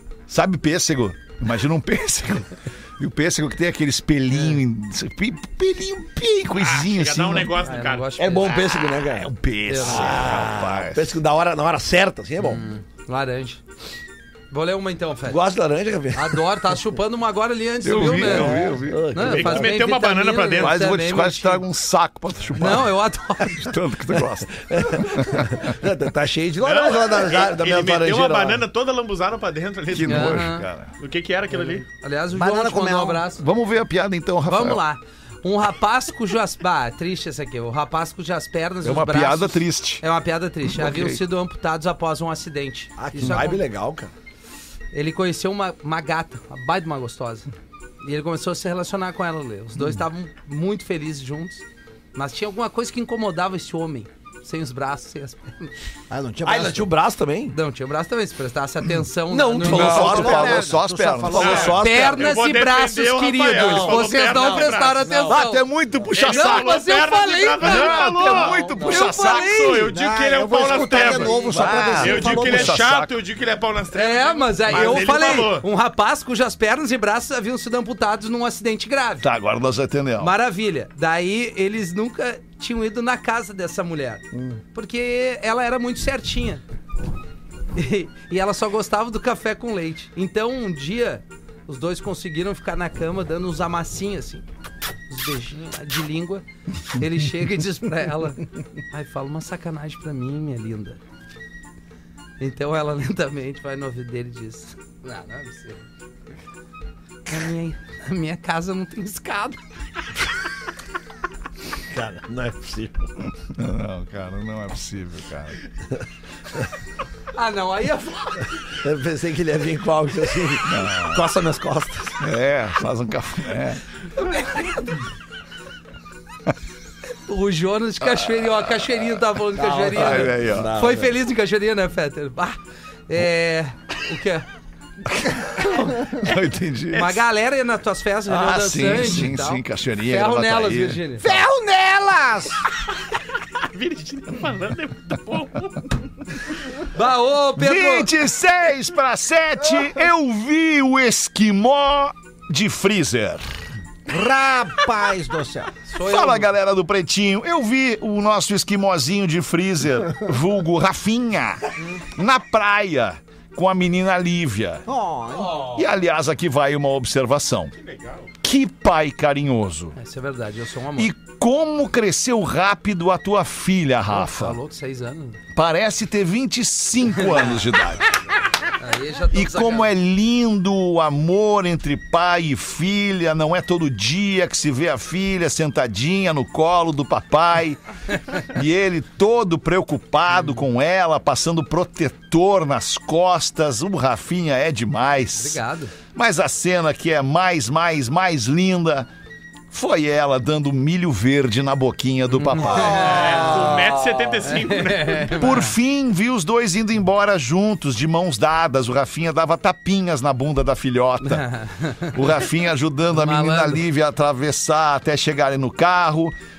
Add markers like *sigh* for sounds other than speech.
Sabe pêssego? Imagina um *laughs* pêssego. E o pêssego que tem aqueles pelinhos. pe- Pelinho, bem coisinha Chega a assim. dar um né? negócio no Ah, eu cara. não gosto de É bom o pêssego. pêssego, né, É cara? um pêssego, Ah, rapaz. Pêssego da hora, na hora certa, assim é bom. Hum. Laranja. Vou ler uma então, Fred. Gosto de laranja, Gabriel. Adoro, tá chupando uma agora ali antes, Eu viu, vi, né? eu vi, eu vi. Ah, Não, Tem que faz meter bem uma banana pra vitamina, dentro. né? Quase vou te, Também, quase te meu trago um saco pra tu chupar. Não, eu adoro. De tanto que tu *laughs* gosta. que- tá- tá cheio de Não, laranja lá da, da, da ele minha meteu laranjeira. uma lá. banana toda lambuzada pra dentro ali. Que do- nojo, Aham. cara. O que que era aquilo ali? Aliás, o Banana João te com mandou um mel. abraço. Vamos ver a piada então, Rafael. Vamos lá. Um rapaz cujas... *laughs* Ah, triste essa aqui. O rapaz cujas pernas É e os uma braços... piada triste. É uma piada triste. *laughs* Haviam Ok. sido amputados após um acidente. Ah, que é Isso vibe acon- legal, cara. Ele conheceu uma, uma gata, uma baita de uma gostosa. E ele começou a se relacionar com ela, Lê. Os Hum. dois estavam muito felizes juntos. Mas tinha alguma coisa que incomodava esse homem. Sem os braços, sem as pernas. Ah, não tinha Ah, braço. ainda tinha o braço também? Não, tinha o braço também, se prestasse atenção. Não, né, tu no- falou só- tu não, falou não, só as tu só pernas. falou *laughs* Falou só- só as pernas. Pernas Eu vou e defender braços, o Rafael, ele queridos. falou Vocês perna, não não, prestaram braço, não. atenção. Ah, tu é muito Não, puxa-saco. mas eu pernas e falei, braços. cara. Não, tu é não, muito não. puxa-saco. falei. Sou eu digo que ele é eu um vou pau nas escutar de trevas. novo só pra ver se Ah, ele Eu digo falou que ele é puxa-saco. chato, eu digo que ele é pau nas trevas. É, mas aí eu ele falei, falou. um rapaz cujas pernas e braços haviam sido amputados num acidente grave. Tá, agora nós atendemos. Maravilha. Daí eles nunca tinham ido na casa dessa mulher. Porque ela era muito certinha. E, e ela só gostava do café com leite. Então um dia, os dois conseguiram ficar na cama dando uns amassinhos assim. Os beijinhos lá de língua. Ele chega e diz pra ela: Ai, fala uma sacanagem pra mim, minha linda. Então ela *laughs* lentamente vai no ouvido dele e diz: Não, não é possível. Na minha, na minha casa não tem escada. Cara, não é possível. Não, cara, não é possível, cara. Ah, não, aí é foda. Eu pensei que ele ia vir com algo assim. Coça minhas costas. É, faz um *laughs* café. É. O Jonas de Cachoeirinha, ó, Cachoeirinha tava falando de Cachoeirinha. Ai, né? aí, ó. Foi feliz em Cachoeirinha, né, Fetter? Bah, é. O quê? Eu entendi. Uma galera ia nas tuas festas, Ah, Renan sim, Dançante sim, e tal. sim, Cachoeirinha, tá Ferro Gravataí. nelas, Virgínia. Ferro nelas! Virgínia falando é muito bom. Bah, ô, Pedro! 26 para 7, eu vi o esquimó de freezer. Rapaz do céu. Sou Fala, eu. galera do Pretinho. Eu vi o nosso esquimozinho de freezer, vulgo Rafinha, na praia com a menina Lívia. Oh, E aliás, aqui vai uma observação. Que legal. Que pai carinhoso. Isso é verdade, eu sou um amor. E como cresceu rápido a tua filha, Tá Rafa. louco, seis anos. Parece ter 25 anos de idade. Aí já tô E desagradado. como é lindo o amor entre pai e filha, não é todo dia que se vê a filha sentadinha no colo do papai e ele todo preocupado com ela, passando protetor nas costas. O Rafinha é demais. Obrigado. Mas a cena que é mais, mais, mais linda foi ela dando milho verde na boquinha do papai. Com 1,75m, né? *laughs* Por fim, vi os dois indo embora juntos, de mãos dadas. O Rafinha dava tapinhas na bunda da *laughs* filhota. O Rafinha ajudando a menina Malandro. Lívia a atravessar até chegarem no carro.